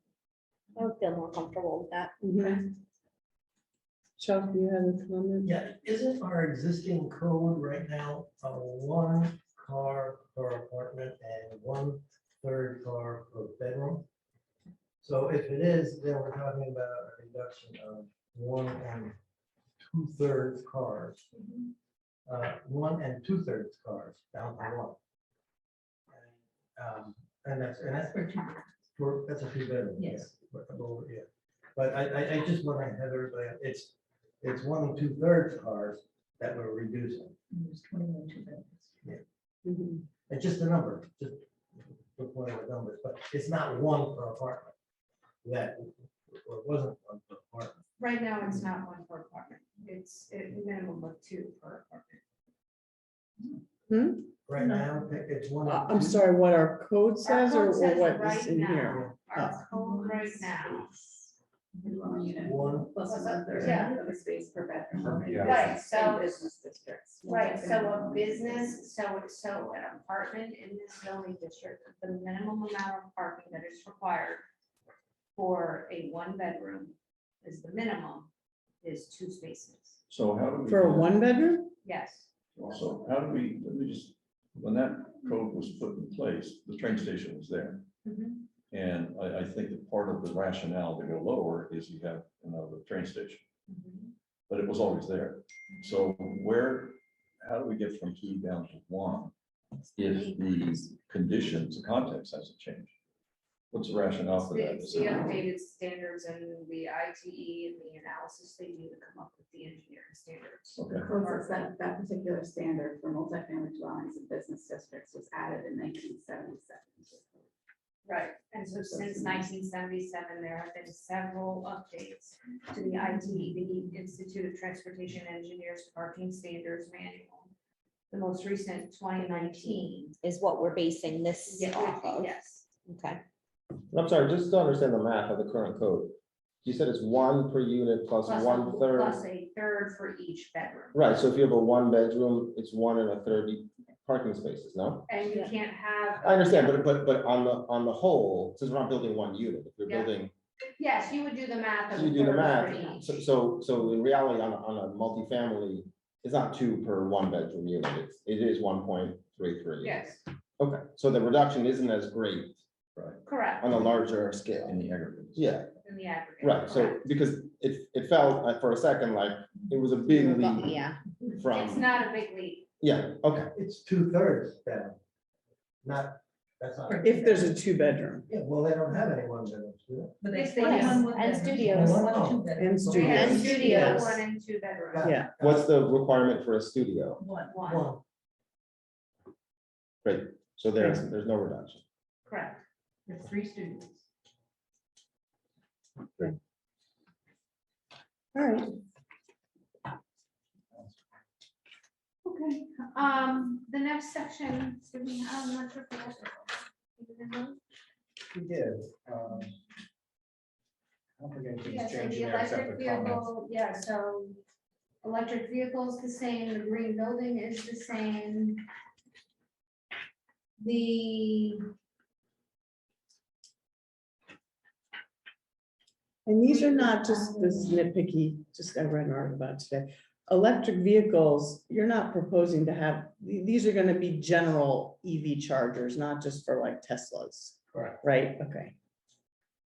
I would feel more comfortable with that. Mm-hmm. Chuck, you have a comment? Yeah, isn't our existing code right now a one car per apartment and one third car per bedroom? So if it is, then we're talking about a reduction of one and two thirds cars. Uh, one and two thirds cars down to one. Um, And that's, and that's for two, for, that's a few bedroom. yeah, Yes. but above, yeah. But I, I, I just want to have everybody, it's, it's one and two thirds cars that we're reducing. There's twenty-one two bedrooms. Mhm. It's just a number, just the point of the numbers, but it's not one per apartment. That, or it wasn't one per apartment. Right now, it's not one per apartment. It's a minimum of two per apartment. Right now, it- it's one. Uh, I'm sorry, what our code says Our or code or says what right is in now, here? Our code right now. Dwelling unit. One, Plus one third Yeah. of a space per bedroom. Yeah. Right, so- In Business districts. Right, so a business, so, so an apartment in this zoning district, the minimum amount of parking that is required for a one-bedroom is the minimum, is two spaces. So how do we? For a one bedroom? Yes, So how do we, let me just, when that code was put in place, the train station was there. Mhm. And I, I think that part of the rationale to go lower is you have another train station, Mm-hmm. but it was always there. So where, how do we get from two down to one? If the conditions, the context hasn't changed? What's the rationale for that? It's the uh, updated standards and the ITE and the analysis they do to come up with the engineering standards. Okay, Well, it's That, that particular standard for multifamily dwellings and business districts was added in nineteen seventy-seven. Right, and so since nineteen seventy-seven, there have been several updates to the IT, the Institute of Transportation Engineers Parking Standards Manual. The most recent, twenty nineteen. Is what we're basing this off of. Yes. Okay. I'm sorry, just to understand the math of the current code. You said it's one per unit plus Plus a- one Plus third. a third for each bedroom. Right, so if you have a one bedroom, it's one and a third parking spaces, no? And you can't have. I understand, but but but on the on the whole, since we're not building one unit, if you're Yeah. building, Yes, you would do the math. of you a do the third for math. So each. so so in reality, on a on a multifamily, it's not two per one bedroom unit, it's it is one point three three. Yes, Okay, so the reduction isn't as great correct, on a larger scale. in the aggregate. Yeah, in the aggregate. Um, Right, so correct. because it, it felt like for a second like it was a big leap Yeah, It's from, not a big leap. yeah, okay, it's two thirds down. Not, that's not. If there's a two bedroom Yeah, well, they don't have any one bedrooms, do they? they But they Yes, they still have have. one and Yes. studios. One and two and Three studio, and Yes. studio, Yes. one and two bedroom. Yeah. yeah. what's the requirement for a studio? One. One, One, Great, so there's, there's no reduction. correct. With three students. All right. Okay, um, the next section, do we have much of that? We did. um, I don't think Yeah, anything's so changed the there except electric for comments. vehicle, Oh, yeah, so electric vehicle's the same, the green building is the same. The, And these are not just this nitpicky, just I read an article about today. Electric vehicles, you're not proposing to have, th- these are gonna be general EV chargers, not just for like Teslas. Correct. Right, okay.